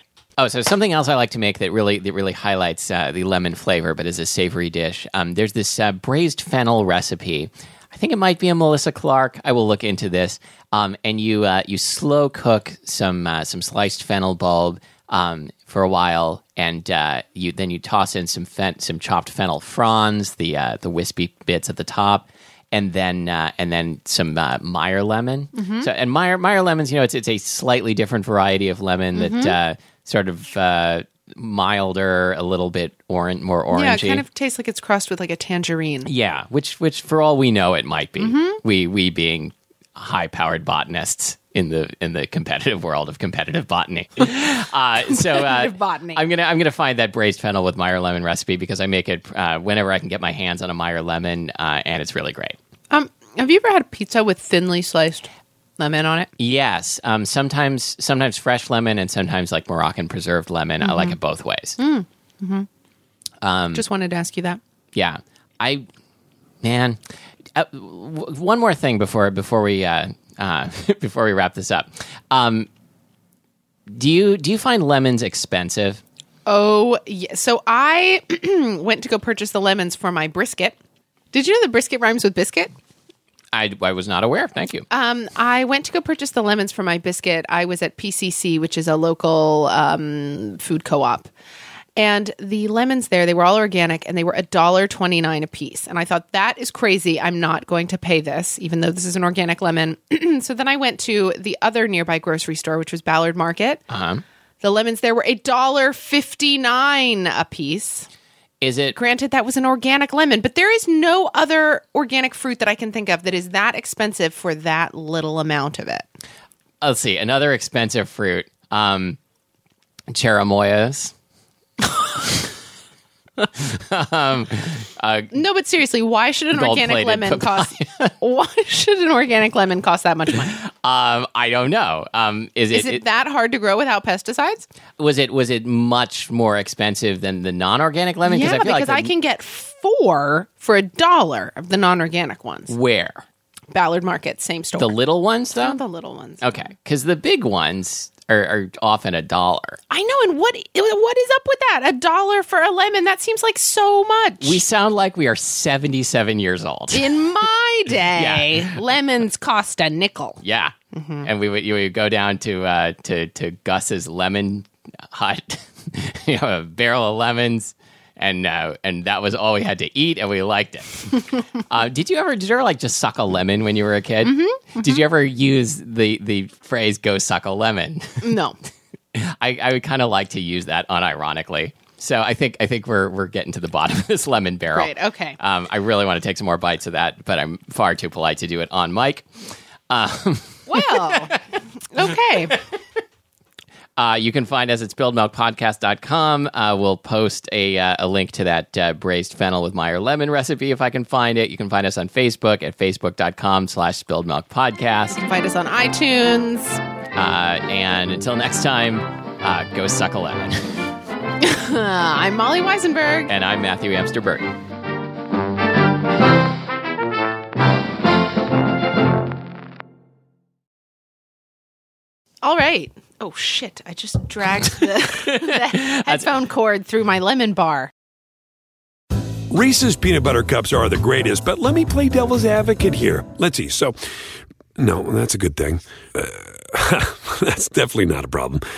Oh, so something else I like to make that really that really highlights uh, the lemon flavor, but is a savory dish. Um, there's this uh, braised fennel recipe. I think it might be a Melissa Clark. I will look into this. Um, and you uh, you slow cook some uh, some sliced fennel bulb um, for a while, and uh, you then you toss in some fen- some chopped fennel fronds, the uh, the wispy bits at the top, and then uh, and then some uh, Meyer lemon. Mm-hmm. So and Meyer Meyer lemons, you know, it's it's a slightly different variety of lemon Mm-hmm. that uh, sort of uh, milder, a little bit orange, more orangey. Yeah, it kind of tastes like it's crossed with like a tangerine. Yeah, which which for all we know it might be. Mm-hmm. We we being high powered botanists in the in the competitive world of competitive botany. uh, so uh, Competitive botany. I'm gonna I'm gonna find that braised fennel with Meyer lemon recipe because I make it uh, whenever I can get my hands on a Meyer lemon, uh, and it's really great. Um, have you ever had a pizza with thinly sliced lemon on it? Yes, um, sometimes sometimes fresh lemon and sometimes like Moroccan preserved lemon. I like it both ways. Um, Just wanted to ask you that. yeah i man uh, w- one more thing before before we uh, uh, before we wrap this up um, do you do you find lemons expensive Oh, yeah. So I went to go purchase the lemons for my brisket. Did you know that brisket rhymes with biscuit? I, I was not aware. Thank you. Um, I went to go purchase the lemons for my biscuit. I was at PCC, which is a local um, food co-op, and the lemons there they were all organic and they were a dollar twenty nine a piece. And I thought that is crazy. I'm not going to pay this, even though this is an organic lemon. so then I went to the other nearby grocery store, which was Ballard Market. Um, The lemons there were a dollar fifty nine a piece. is it Granted, that was an organic lemon, but there is no other organic fruit that I can think of that is that expensive for that little amount of it. let's see another expensive fruit um cherimoyas No, but seriously, why should an organic Gold-plated lemon cost? why should an organic lemon cost that much money? um i don't know um is, Is it, that hard to grow without pesticides? was it was it much more expensive than the non-organic lemon yeah, i feel because like I can get four for a dollar of the non-organic ones. where Ballard Market, same store. the little ones Uh though Not the little ones. Okay, because the big ones are, are often a dollar. I know, and what what is up with that? A dollar for a lemon? That seems like so much. We sound like we are seventy-seven years old. In my day, lemons cost a nickel. Yeah, Mm-hmm. and we would you would go down to uh, to to Gus's lemon hut, you know, a barrel of lemons, and uh, and that was all we had to eat, and we liked it. uh, did you ever did you ever like just suck a lemon when you were a kid? Mm-hmm. Did you ever use the the phrase "go suck a lemon"? No. I, I would kind of like to use that unironically. So I think I think we're we're getting to the bottom of this lemon barrel. Great, okay. Um, I really want to take some more bites of that, but I'm far too polite to do it on mic. Well, okay. Uh, you can find us at spilledmilkpodcast.com. Uh, we'll post a, uh, a link to that uh, braised fennel with Meyer lemon recipe if I can find it. You can find us on Facebook at facebook.com slash spilledmilkpodcast. Find us on iTunes. Uh, and until next time, uh, go suck a lemon. Uh, I'm Molly Weisenberg. and I'm Matthew Amster Burton. All right. Oh shit! I just dragged the, the headphone cord through my lemon bar. Reese's peanut butter cups are the greatest, but let me play devil's advocate here. Let's see. So, no, that's a good thing. Uh, that's definitely not a problem.